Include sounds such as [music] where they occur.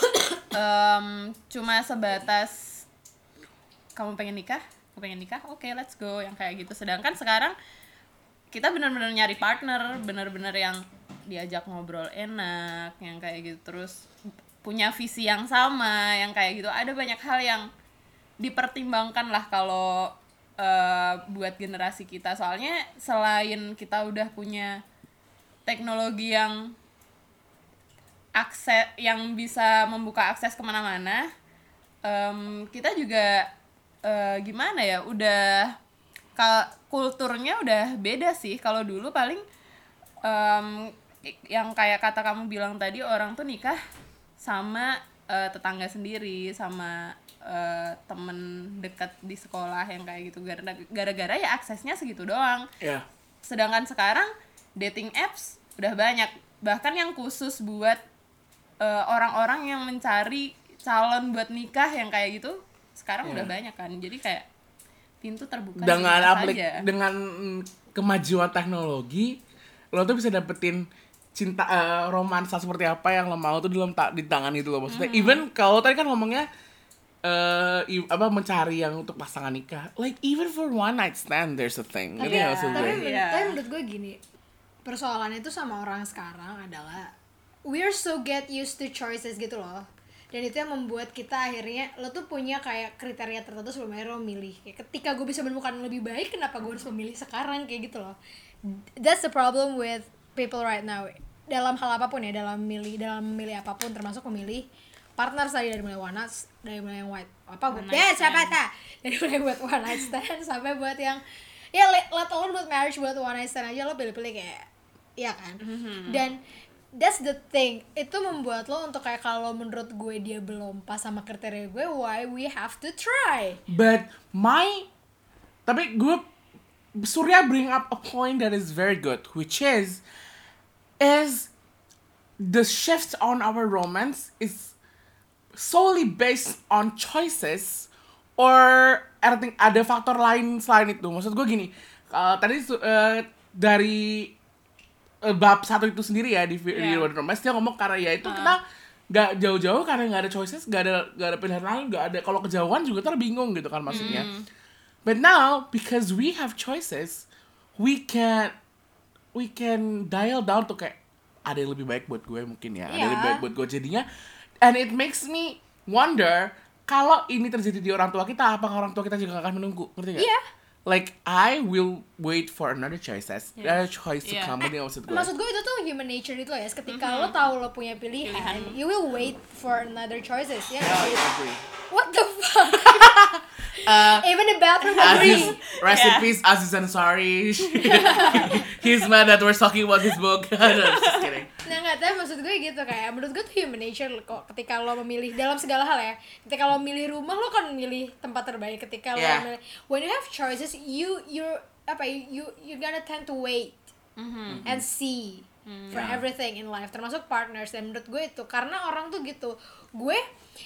em, cuma sebatas kamu pengen nikah aku pengen nikah oke let's go yang kayak gitu. Sedangkan sekarang kita benar-benar nyari partner benar-benar yang diajak ngobrol enak yang kayak gitu. Terus punya visi yang sama yang kayak gitu. Ada banyak hal yang dipertimbangkan lah kalau eh, buat generasi kita. Soalnya selain kita udah punya teknologi yang akses yang bisa membuka akses ke mana-mana em, kita juga eh, gimana ya udah kulturnya udah beda sih. Kalau dulu paling i- yang kayak kata kamu bilang tadi orang tuh nikah sama eh, tetangga sendiri sama eh, temen dekat di sekolah yang kayak gitu. Gara- gara-gara ya aksesnya segitu doang. Ya sedangkan sekarang dating apps udah banyak. Bahkan yang khusus buat orang-orang yang mencari calon buat nikah yang kayak gitu sekarang udah banyak kan jadi kayak pintu terbuka dengan aplik saja. dengan kemajuan teknologi lo tuh bisa dapetin cinta eh, romansa seperti apa yang lo mau tuh di dalam ta- di tangan itu loh maksudnya even kalau tadi kan ngomongnya eh i- apa mencari yang untuk pasangan nikah like even for one night stand there's a thing Tapi, maksud tapi, men- Iya. tapi menurut gue gini, persoalannya itu sama orang sekarang adalah we're so get used to choices gitu loh. Dan itu yang membuat kita akhirnya lo tuh punya kayak kriteria tertentu sebelum akhirnya lo milih. Kayak ketika gue bisa menemukan lebih baik, kenapa gue harus memilih sekarang kayak gitu loh. That's the problem with people right now. Dalam hal apa pun ya, dalam milih dalam memilih apa pun termasuk memilih partner saya dari mulai one night dari mulai yang white apa night ya siapa stand. ta dari mulai buat one night stand sampai buat yang ya let, let alone buat marriage buat one night stand aja lo pilih-pilih kayak iya kan dan that's the thing itu membuat lo untuk kayak kalau menurut gue dia belum pas sama kriteria gue why we have to try But my tapi gue Surya bring up a point that is very good, which is is the shift on our romance is solely based on choices or ada faktor lain selain itu. Maksud gue gini, uh, tadi uh, dari bab satu itu sendiri ya di, di Yeah. Modern Romance dia ngomong karena ya itu kita nggak jauh-jauh karena nggak ada choices, nggak ada nggak ada pilihan lain, nggak ada kalau kejauhan juga kita bingung gitu kan maksudnya. But now because we have choices, we can we can dial down tuh kayak ada yang lebih baik buat gue mungkin ya, ada yang lebih Iya. baik buat gue jadinya. And it makes me wonder kalau ini terjadi di orang tua kita, apakah orang tua kita juga akan menunggu, ngerti gak? Iya. Like I will wait for another choices, another choice to Iya. come. Ini maksud gue. maksud gue itu tuh human nature itu ya ketika lo tahu lo punya pilihan, Pilihan. you will wait for another choices ya agree. what the fuck [laughs] Uh, even the bathroom Aziz, agree rest in Yeah. peace, Aziz Ansari. [laughs] [laughs] He's mad that we're talking about his book. no, I'm just kidding. Nah nggak tapi maksud gue gitu kayak menurut gue tuh human nature kok ketika lo memilih dalam segala hal ya ketika lo milih rumah lo kan milih tempat terbaik ketika lo Yeah. milih when you have choices you you apa ya, you you gonna tend to wait Mhm. and see for Yeah. everything in life termasuk partners dan menurut gue itu karena orang tuh gitu gue